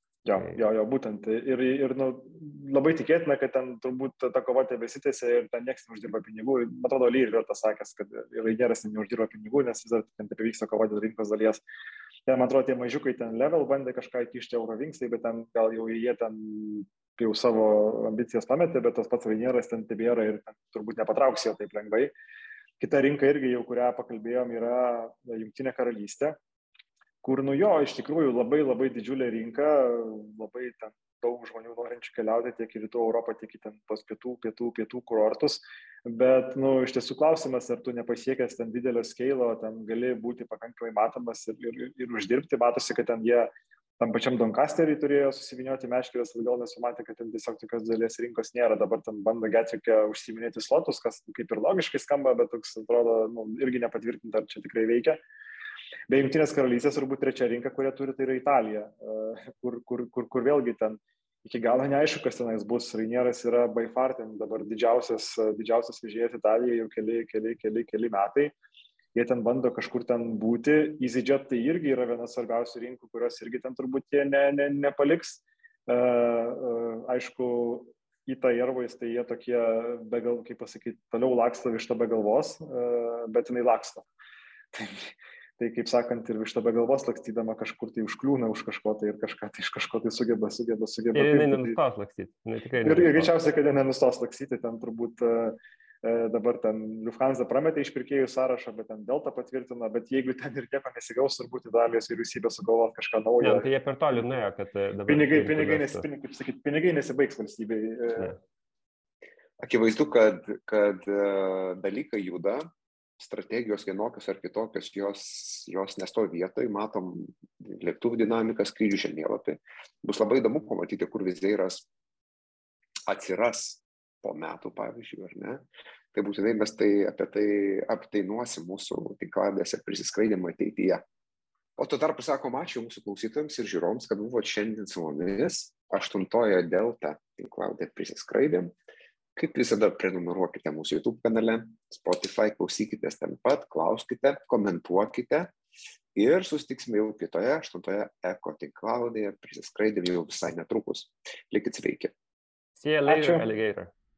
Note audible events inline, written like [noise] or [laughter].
Jo, tai- jo, jo, būtent. Ir, ir nu, labai tikėtina, kad ten turbūt ta kova tebesitėsi ir ten niekas neuždirba pinigų. Man atrodo, Lyr yra tas sakęs, kad Raideras neuždirba pinigų, nes vis dar ten taip vyksta kova dėl rinkos dalies. Ten, man atrodo, tie mažiukai ten level bandė kažką įkišti Eurovinksai, bet ten gal jau jie ten jau savo ambicijas pametė, bet tas pats Raideras ten tebėra ir ten, turbūt nepatrauks jo taip lengvai. Kita rinka irgi jau, kurią pakalbėjom, yra Junktinė karalystė kur nu jo iš tikrųjų labai labai didžiulė rinka labai ten daug žmonių norinčių keliauti tiek į rytų europą tiek į ten tuos pietų pietų pietų kurortus bet nu iš tiesų klausimas ar tu nepasiekęs ten didelio skeilo ten gali būti pakankamai matomas ir, ir, ir uždirbti matosi kad ten jie tam pačiam Doncasterį turėjo susivinioti meškerės atgal, nes matė, kad ten tiesiog tokios dalies rinkos nėra. Dabar ten bando Getvikė užsiminėti slotus, kas kaip ir logiškai skamba, bet toks atrodo nu, irgi nepatvirtinta, ar čia tikrai veikia. Be Junktinės karalystės turbūt trečia rinka, kurią turi, tai yra Italija, e, kur, kur, kur, kur vėlgi ten iki galo neaišku, kas tenais bus. Rainieras yra by far ten dabar didžiausias, didžiausias vežėjas Italijoje jau keli, keli, keli, keli metai. Jie ten bando kažkur ten būti. EasyJet tai irgi yra viena svarbiausių rinkų, kurios irgi ten turbūt jie ne, ne, nepaliks. Uh, aišku, į tą Airways tai jie tokie, begal, kaip pasakyti, toliau laksto iš to be galvos, bet jinai laksto. [laughs] Tai tai kaip sakant ir višta be galvos lakstydama kažkur tai užkliūna už kažko tai ir kažką tai iš kažko tai sugeba, sugeba, sugeba. Ir jinai nenustos lakstyti. Ir, ir greičiausiai, kad jinai nenustos lakstyti, ten turbūt uh, dabar ten Lufthansa prametė iš pirkėjų sąrašą, bet ten Delta patvirtina, bet jeigu ten ir nieko nesigaus, turbūt Italijos vyriausybė sugalvos kažką naujo. Ne, tai jie per toli nuėjo, kad dabar. Pinigai, pinigai, nes, pinigai, kaip sakyt, pinigai nesibaigs valstybei. Ne. Akivaizdu, kad, kad dalykai juda, strategijos vienokios ar kitokios, jos, jos nesto vietoj, matom lėktuvų dinamiką, skrydžių žemėlapį. Bus labai įdomu pamatyti, kur vizėras atsiras po metų, pavyzdžiui, ar ne. Tai būtinai mes tai, apie tai aptainuosim mūsų tinklavėse prisiskraidimo ateityje. O tuo tarpu sakom ačiū mūsų klausytojams ir žiūrovams, kad buvote šiandien su mumis aštuntojo Delta tinklavė prisiskraidėm. Kaip visada, prenumeruokite mūsų YouTube kanale, Spotify, klausykitės ten pat, klauskite, komentuokite ir susitiksime jau kitoje, aštuntoje eko tinklaladėje, prisiskraidėm jau visai netrukus. Likit sveiki. See you later, Ačiū. alligator.